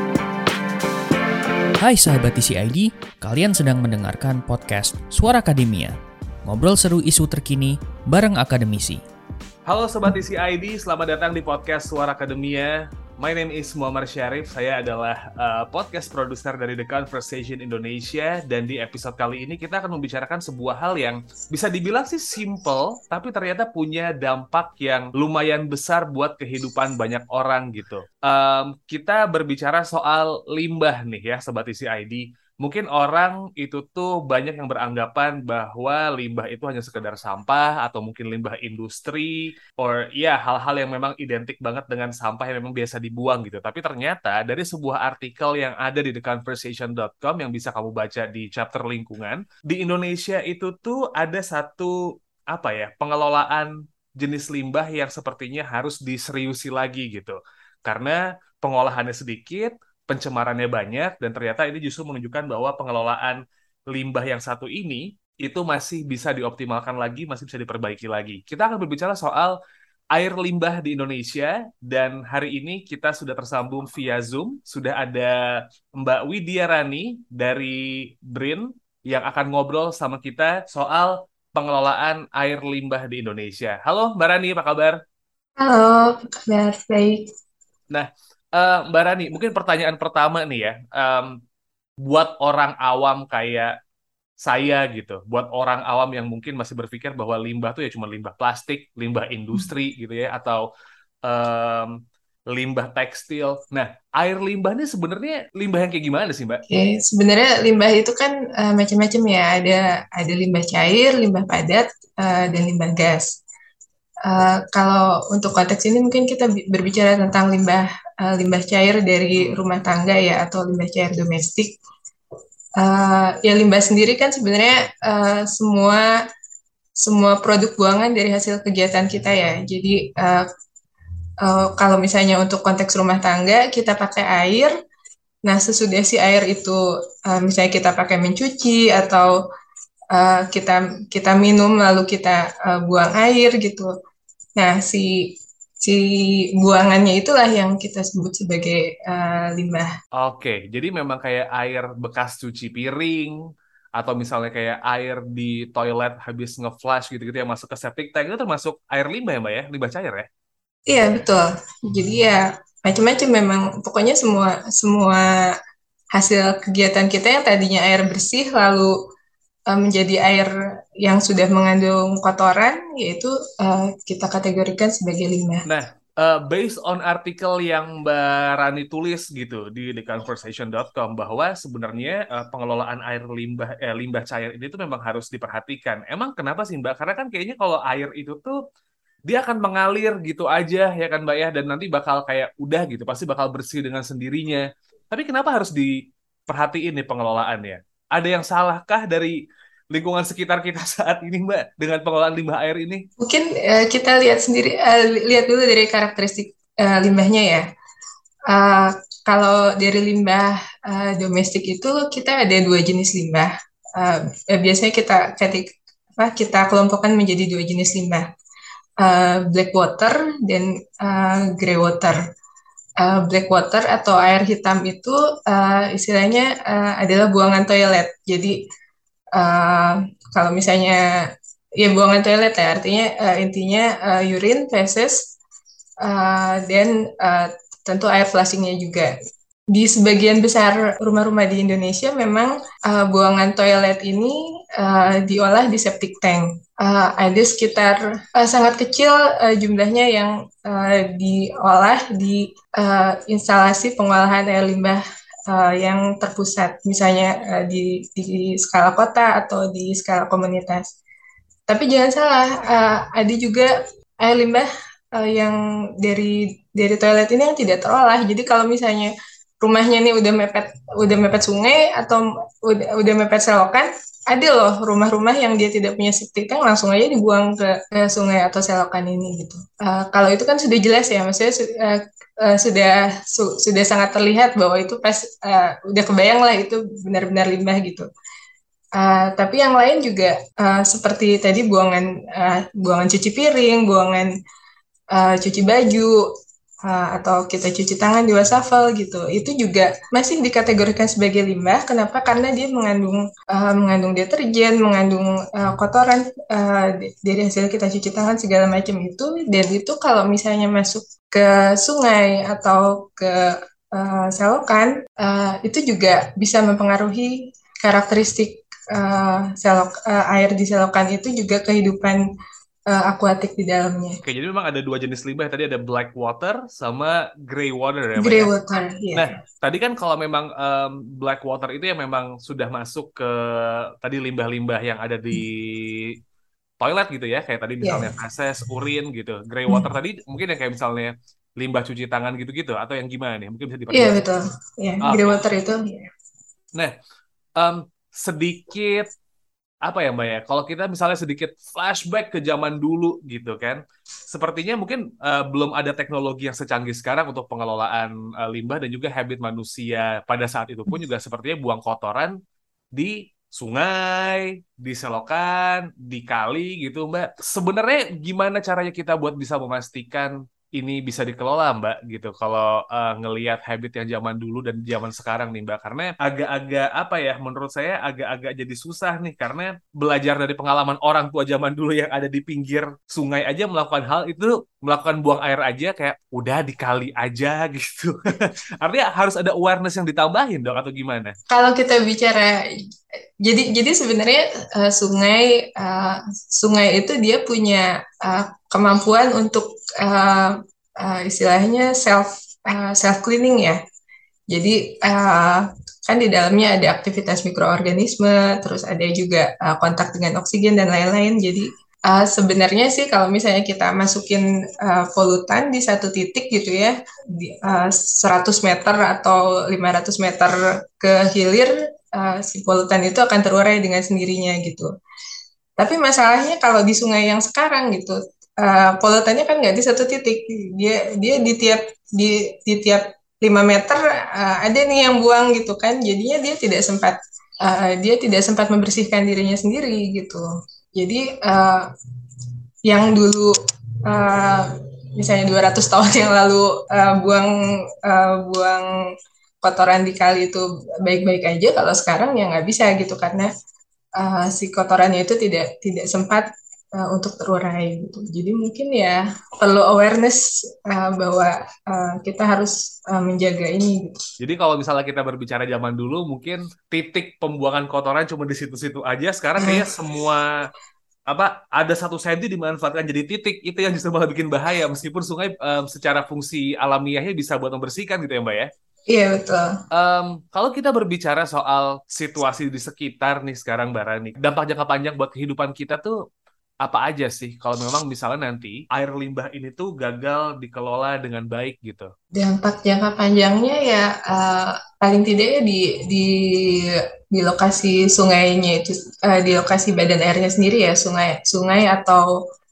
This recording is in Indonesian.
Hai sahabat TCID, kalian sedang mendengarkan podcast Suara Akademia Ngobrol seru isu terkini bareng akademisi. Halo Sobat ICID, selamat datang di podcast Suara Akademia. My name is Muhammad Syarif, saya adalah uh, podcast produser dari The Conversation Indonesia. Dan di episode kali ini kita akan membicarakan sebuah hal yang bisa dibilang sih simple tapi ternyata punya dampak yang lumayan besar buat kehidupan banyak orang gitu. Um, kita berbicara soal limbah nih ya Sobat ICID mungkin orang itu tuh banyak yang beranggapan bahwa limbah itu hanya sekedar sampah atau mungkin limbah industri or ya hal-hal yang memang identik banget dengan sampah yang memang biasa dibuang gitu. Tapi ternyata dari sebuah artikel yang ada di theconversation.com yang bisa kamu baca di chapter lingkungan, di Indonesia itu tuh ada satu apa ya, pengelolaan jenis limbah yang sepertinya harus diseriusi lagi gitu. Karena pengolahannya sedikit, pencemarannya banyak dan ternyata ini justru menunjukkan bahwa pengelolaan limbah yang satu ini itu masih bisa dioptimalkan lagi, masih bisa diperbaiki lagi. Kita akan berbicara soal air limbah di Indonesia dan hari ini kita sudah tersambung via Zoom. Sudah ada Mbak Widya Rani dari BRIN yang akan ngobrol sama kita soal pengelolaan air limbah di Indonesia. Halo Mbak Rani, apa kabar? Halo, kabar? Baik. Nah, uh, Mbak Rani, mungkin pertanyaan pertama nih ya, um, buat orang awam kayak saya gitu, buat orang awam yang mungkin masih berpikir bahwa limbah tuh ya cuma limbah plastik, limbah industri gitu ya, atau um, limbah tekstil. Nah, air limbah ini sebenarnya limbah yang kayak gimana sih, Mbak? Oke, sebenarnya limbah itu kan uh, macam-macam ya. Ada ada limbah cair, limbah padat, uh, dan limbah gas. Uh, kalau untuk konteks ini mungkin kita berbicara tentang limbah uh, limbah cair dari rumah tangga ya atau limbah cair domestik. Uh, ya limbah sendiri kan sebenarnya uh, semua semua produk buangan dari hasil kegiatan kita ya. Jadi uh, uh, kalau misalnya untuk konteks rumah tangga kita pakai air. Nah sesudah si air itu uh, misalnya kita pakai mencuci atau uh, kita kita minum lalu kita uh, buang air gitu. Nah si si buangannya itulah yang kita sebut sebagai uh, limbah. Oke, jadi memang kayak air bekas cuci piring atau misalnya kayak air di toilet habis nge-flush gitu-gitu yang masuk ke septic tank itu termasuk air limbah ya mbak ya, limbah cair ya? Iya betul. Jadi ya macam-macam memang pokoknya semua semua hasil kegiatan kita yang tadinya air bersih lalu uh, menjadi air yang sudah mengandung kotoran, yaitu uh, kita kategorikan sebagai limbah. Nah, uh, based on artikel yang Mbak Rani tulis gitu di theconversation.com bahwa sebenarnya uh, pengelolaan air limbah eh, limbah cair ini tuh memang harus diperhatikan. Emang kenapa sih Mbak? Karena kan kayaknya kalau air itu tuh dia akan mengalir gitu aja ya kan Mbak ya dan nanti bakal kayak udah gitu pasti bakal bersih dengan sendirinya. Tapi kenapa harus diperhatiin nih pengelolaannya? ada yang salahkah dari lingkungan sekitar kita saat ini Mbak dengan pengelolaan limbah air ini? Mungkin uh, kita lihat sendiri uh, lihat dulu dari karakteristik uh, limbahnya ya. Uh, kalau dari limbah uh, domestik itu kita ada dua jenis limbah. Uh, biasanya kita ketik, apa, kita kelompokkan menjadi dua jenis limbah, uh, black water dan uh, grey water uh, black water atau air hitam itu uh, istilahnya uh, adalah buangan toilet. Jadi uh, kalau misalnya ya buangan toilet ya artinya uh, intinya uh, urine, feces, uh, dan uh, tentu air flushingnya juga di sebagian besar rumah-rumah di Indonesia memang uh, buangan toilet ini uh, diolah di septic tank. Uh, ada sekitar uh, sangat kecil uh, jumlahnya yang uh, diolah di uh, instalasi pengolahan air limbah uh, yang terpusat, misalnya uh, di, di skala kota atau di skala komunitas. Tapi jangan salah, uh, ada juga air limbah uh, yang dari dari toilet ini yang tidak terolah. Jadi kalau misalnya rumahnya nih udah mepet udah mepet sungai atau udah udah mepet selokan ada loh rumah-rumah yang dia tidak punya septic tank langsung aja dibuang ke, ke sungai atau selokan ini gitu. Uh, kalau itu kan sudah jelas ya, maksudnya uh, uh, sudah su, sudah sangat terlihat bahwa itu pas uh, udah kebayang lah itu benar-benar limbah gitu. Uh, tapi yang lain juga uh, seperti tadi buangan uh, buangan cuci piring, buangan uh, cuci baju, atau kita cuci tangan di wastafel gitu. Itu juga masih dikategorikan sebagai limbah. Kenapa? Karena dia mengandung uh, mengandung deterjen mengandung uh, kotoran uh, dari hasil kita cuci tangan segala macam itu. Dan itu kalau misalnya masuk ke sungai atau ke uh, selokan uh, itu juga bisa mempengaruhi karakteristik uh, selok uh, air di selokan itu juga kehidupan uh, akuatik di dalamnya. Oke, jadi memang ada dua jenis limbah. Tadi ada black water sama grey water ya, Grey ya? water, iya. Nah, tadi kan kalau memang um, black water itu yang memang sudah masuk ke tadi limbah-limbah yang ada di toilet gitu ya, kayak tadi iya. misalnya yeah. feses, urin gitu. Grey water hmm. tadi mungkin yang kayak misalnya limbah cuci tangan gitu-gitu atau yang gimana nih? Mungkin bisa diperjelas. Iya, yeah, betul. Iya, yeah. grey water itu. Yeah. Nah, um, sedikit apa ya Mbak ya? Kalau kita misalnya sedikit flashback ke zaman dulu gitu kan, sepertinya mungkin uh, belum ada teknologi yang secanggih sekarang untuk pengelolaan uh, limbah dan juga habit manusia pada saat itu pun juga sepertinya buang kotoran di sungai, di selokan, di kali gitu Mbak. Sebenarnya gimana caranya kita buat bisa memastikan ini bisa dikelola Mbak gitu. Kalau uh, ngelihat habit yang zaman dulu dan zaman sekarang nih Mbak. Karena agak-agak apa ya menurut saya agak-agak jadi susah nih. Karena belajar dari pengalaman orang tua zaman dulu yang ada di pinggir sungai aja melakukan hal itu melakukan buang air aja kayak udah dikali aja gitu artinya harus ada awareness yang ditambahin dong atau gimana kalau kita bicara jadi jadi sebenarnya uh, sungai uh, sungai itu dia punya uh, kemampuan untuk uh, uh, istilahnya self uh, self cleaning ya. Jadi uh, kan di dalamnya ada aktivitas mikroorganisme, terus ada juga uh, kontak dengan oksigen dan lain-lain. Jadi uh, sebenarnya sih kalau misalnya kita masukin uh, polutan di satu titik gitu ya, di, uh, 100 meter atau 500 meter ke hilir, uh, si polutan itu akan terurai dengan sendirinya gitu. Tapi masalahnya kalau di sungai yang sekarang gitu, uh, polutannya kan nggak di satu titik. Dia dia di tiap di di tiap 5 meter uh, ada nih yang buang gitu kan. Jadinya dia tidak sempat uh, dia tidak sempat membersihkan dirinya sendiri gitu jadi uh, yang dulu uh, misalnya 200 tahun yang lalu uh, buang uh, buang kotoran di kali itu baik-baik aja kalau sekarang ya nggak bisa gitu karena uh, si kotorannya itu tidak tidak sempat uh, untuk terurai gitu. Jadi mungkin ya perlu awareness uh, bahwa uh, kita harus uh, menjaga ini. Gitu. Jadi kalau misalnya kita berbicara zaman dulu, mungkin titik pembuangan kotoran cuma di situ-situ aja. Sekarang kayaknya semua apa ada satu senti dimanfaatkan jadi titik itu yang justru malah bikin bahaya meskipun sungai um, secara fungsi alamiahnya bisa buat membersihkan gitu ya mbak ya Iya betul. Um, kalau kita berbicara soal situasi di sekitar nih sekarang Barani, dampak jangka panjang buat kehidupan kita tuh apa aja sih kalau memang misalnya nanti air limbah ini tuh gagal dikelola dengan baik gitu? Dampak jangka panjangnya ya uh, paling tidak ya di di di lokasi sungainya itu uh, di lokasi badan airnya sendiri ya sungai sungai atau